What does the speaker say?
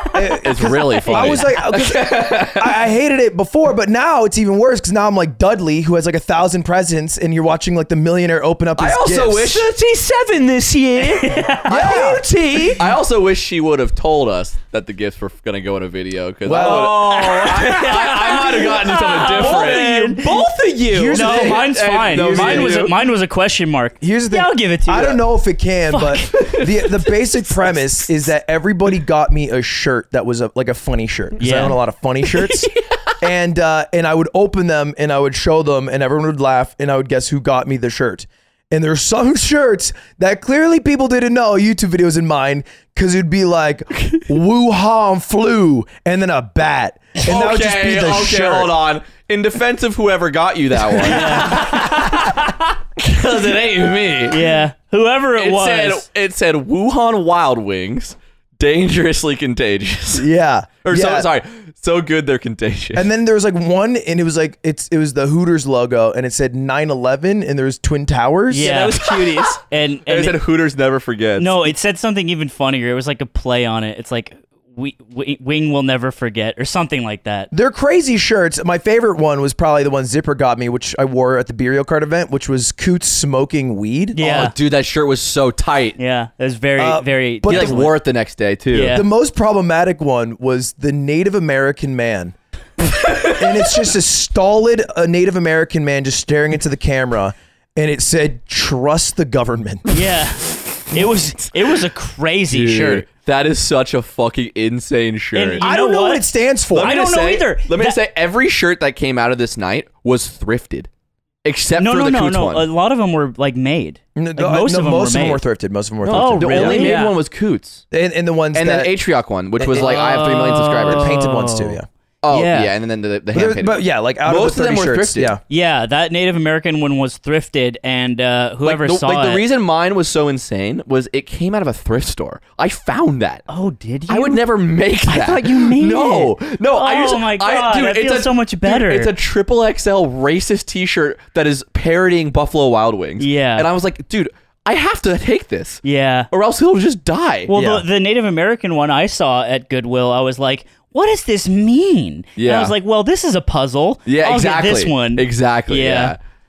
It's really funny. I was like, uh, 'cause I, I hated it before, but now it's even worse because now I'm like Dudley, who has like a thousand presents, and you're watching like the millionaire open up. His I also wish. gifts. 37 this year. Beauty. I also wish she would have told us that the gifts were gonna go in a video because Well- I, would've- Oh. I, I might have gotten to something different. Both of you. Here's the No, thing. Oh, mine's Hey, fine. no, mine you- was a, mine was a question mark. Here's the thing. Yeah, I'll give it to you. I don't know if it can, but the the basic premise is that everybody got me a shirt that was a, like a funny shirt because I Yeah. own a lot of funny shirts. And uh, and I would open them and I would show them and everyone would laugh and I would guess who got me the shirt. And there's some shirts that clearly people didn't know YouTube videos in mine because it'd be like Wuhan flu and then a bat and that would just be Okay, the okay, shirt. hold on. In defense of whoever got you that one, because it ain't me. Yeah, whoever it, It was. said it said Wuhan Wild Wings, dangerously contagious. Yeah. Or yeah. so sorry, so good they're contagious. And then there was like one, and it was like it's it was the Hooters logo, and it said 9/11, and there was Twin Towers. yeah, that was cuties. and, it and said Hooters never forgets. no, it said something even funnier. It was like a play on it. It's like we, we wing will never forget or something like that. Oh, They're crazy shirts. My favorite one was probably the one Zipper got me, which I wore at the Burial Card event, which was Coots smoking weed. Yeah, Oh, dude, that shirt was so tight. yeah, that was very very. but He like desolate. wore it the next day too. Yeah. The most problematic one was the Native American man. and it's just a stolid a Native American man just staring into the camera, and it said, "Trust the government." yeah, it was it was a crazy Dude, shirt. That is such a fucking insane shirt. And you I don't know know what? what? it stands for. Let me I don't just know say- either. Let me just That- say every shirt that came out of this night was thrifted. Except No, for no, the no, Coots no. Uh, one. A lot of them were like made. No, Like, no, most no, of them most were of them made. were thrifted. Most of them were Oh, thrifted. the really? only made Yeah. one was Coots. and, and the ones And that, then Atrioc one, which was like I have three million The subscribers. painted ones too, yeah. Oh Oh. Yeah. yeah, and then the the But, hand there- painted. but yeah, like out Most of the 30 of them were shirts, thrifted. yeah. Yeah, that Native American one was thrifted, and uh, Like, whoever the, saw like, the it. reason mine was so insane was it came out of a thrift store. I found that. oh, did you? I would never make that. thought you made no, it. No, I Oh just, my I, God, dude, I it's feel a, so much dude, better. it's a triple XL racist T-shirt that is parodying Buffalo Wild Wings. Yeah. and I was like, dude, I have to take this, Yeah. or else he'll just die. Well, Yeah. the, the Native American one I saw at Goodwill, I was like, "What does this mean?" And Yeah. I was like, "Well, this is a puzzle. yeah, I'll exactly. Get this one, exactly. Yeah. Yeah.